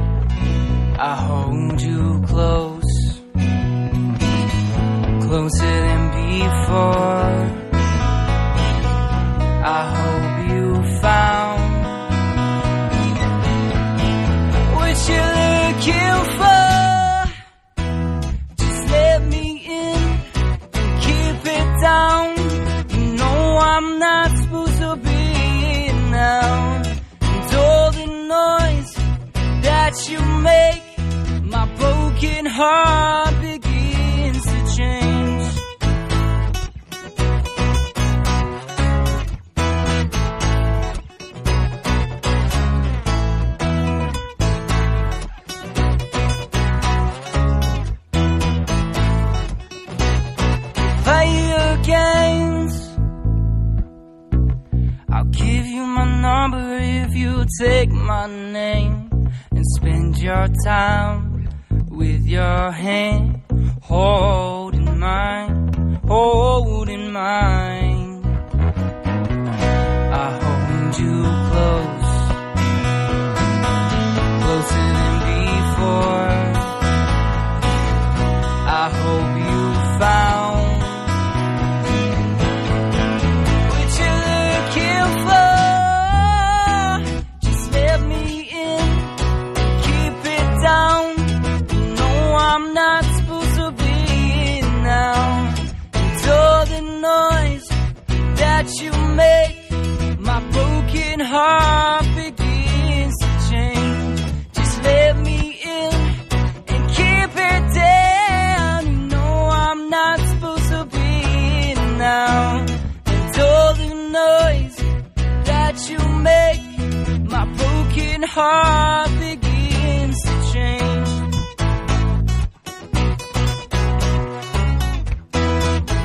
I hold you close, closer than before. I hope you found what you're looking for. Just let me in and keep it down. You know I'm not supposed to be here now. And all the noise that you make, my broken heart begins to change. play your games. I'll give you my number if you take my name and spend your time with your hand holding mine, holding mine. I hold you close, closer than before. I hope you found what you're looking for. Just let me in, keep it down. You know I'm not supposed to be here now. And all the noise that you make, my broken heart begins to change. Just let me in and keep it down. You know I'm not supposed to be in now. And all the noise that you make, my broken heart begins to change.